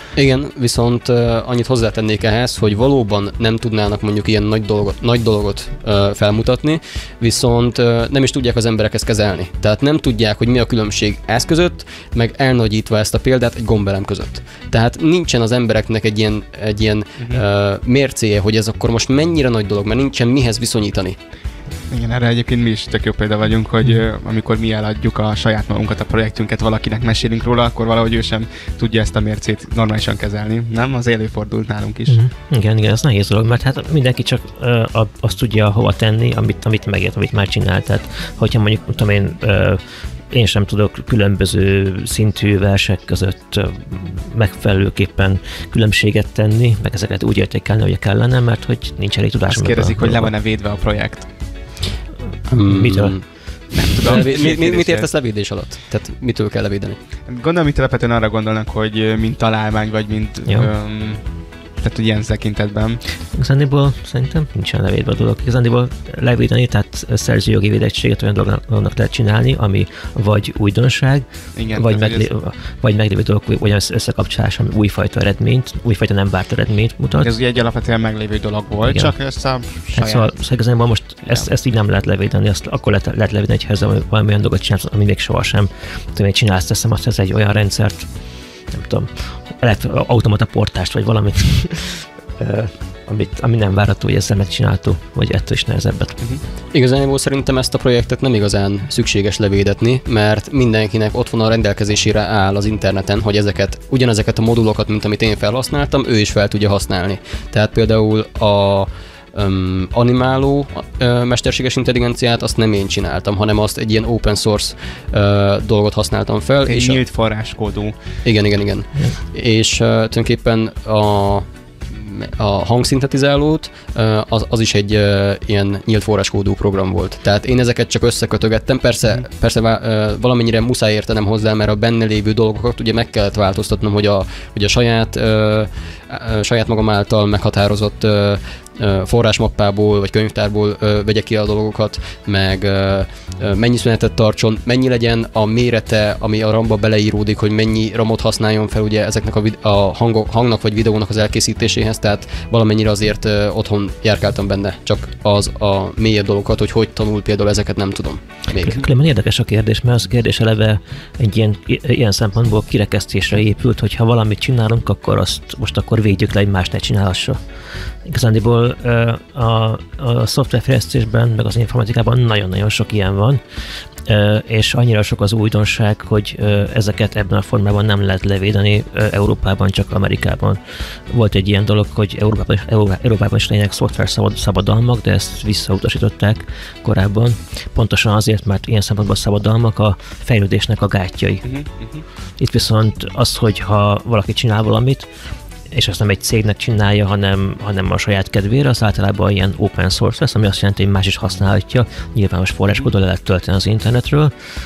Igen, viszont uh, annyit hozzátennék ehhez, hogy valóban nem tudnának mondjuk ilyen nagy dolgot, nagy dolgot uh, felmutatni, viszont uh, nem is tudják az emberek ezt kezelni. Tehát nem tudják, hogy mi a különbség ez között, meg elnagyítva ezt a példát egy gombelem között. Tehát nincsen az embereknek egy ilyen, egy ilyen uh, mércéje, hogy ez akkor most mennyire nagy dolog, mert nincsen mihez viszonyítani. Igen, erre egyébként mi is tök jó példa vagyunk, hogy ö, amikor mi eladjuk a saját magunkat, a projektünket, valakinek mesélünk róla, akkor valahogy ő sem tudja ezt a mércét normálisan kezelni. Nem? Az előfordult nálunk is. Mhm. Igen, igen, ez nehéz dolog, mert hát mindenki csak ö, azt tudja hova tenni, amit, amit megért, amit már csinál. Tehát, hogyha mondjuk, tudom én, ö, én sem tudok különböző szintű versek között megfelelőképpen különbséget tenni, meg ezeket úgy értékelni, hogy kellene, mert hogy nincs elég tudásom. Azt kérdezik, hogy le van-e védve a projekt. Mitől? Nem tudom. mi, mi, mit értesz levédés alatt? Tehát mitől kell levédeni? Gondolom, itt alapvetően arra gondolnak, hogy mint találmány, vagy mint... Jó. Öm, tehát, hogy ilyen tekintetben. Igazándiból szerintem nincsen levédve a dolog. Igazándiból levédeni, tehát szerzőjogi védettséget olyan dolognak lehet csinálni, ami vagy újdonság, Igen, vagy, tehát, meglé- vagy meglévő dolog, vagy olyan összekapcsolás, ami újfajta eredményt, újfajta nem várt eredményt mutat. ez, ez ugye egy alapvetően meglévő dolog volt, Igen. csak ezt a Hát saját... szóval, szóval igazából most ezt, ezt így nem lehet levédeni, azt akkor lehet, lehet levédeni, hogyha ez valami olyan dolgot csinálsz, ami még sohasem. Én csinálsz, teszem azt, ez egy olyan rendszert, nem tudom, lehet automata portást, vagy valamit, amit, ami nem várható, hogy ezzel megcsinálható, vagy ettől is nehezebbet. Igazából szerintem ezt a projektet nem igazán szükséges levédetni, mert mindenkinek ott van a rendelkezésére áll az interneten, hogy ezeket, ugyanezeket a modulokat, mint amit én felhasználtam, ő is fel tudja használni. Tehát például a um, animáló uh, mesterséges intelligenciát azt nem én csináltam, hanem azt egy ilyen open source uh, dolgot használtam fel. Egy és a- nyílt forráskódú. igen, igen, igen. És uh, tulajdonképpen a, a hangszintetizálót az, az is egy ilyen nyílt forráskódú program volt. Tehát én ezeket csak összekötögettem, persze, persze vá- uh, valamennyire muszáj értenem hozzá, mert a benne lévő dolgokat ugye meg kellett változtatnom, hogy a, hogy a saját, uh, saját magam által meghatározott forrásmappából vagy könyvtárból vegye ki a dolgokat, meg mennyi szünetet tartson, mennyi legyen a mérete, ami a ramba beleíródik, hogy mennyi ramot használjon fel ugye ezeknek a, vid- a hangok, hangnak vagy videónak az elkészítéséhez, tehát valamennyire azért otthon járkáltam benne, csak az a mélyebb dolgokat, hogy hogy tanul például ezeket nem tudom még. Különben érdekes a kérdés, mert az kérdés eleve egy ilyen, ilyen szempontból kirekesztésre épült, hogy ha valamit csinálunk, akkor azt most akkor védjük le, hogy más ne csinálhassa. Igazándiból a, a szoftverfejlesztésben, meg az informatikában nagyon-nagyon sok ilyen van, és annyira sok az újdonság, hogy ezeket ebben a formában nem lehet levédeni Európában, csak Amerikában. Volt egy ilyen dolog, hogy Európában, Európában is legyenek szoftver szabad, szabadalmak, de ezt visszautasították korábban, pontosan azért, mert ilyen szempontból szabadalmak a fejlődésnek a gátjai. Itt viszont az, hogy ha valaki csinál valamit, és azt nem egy cégnek csinálja, hanem, hanem a saját kedvére, az általában ilyen open source lesz, ami azt jelenti, hogy más is használhatja, nyilvános forráskódot le lehet tölteni az internetről,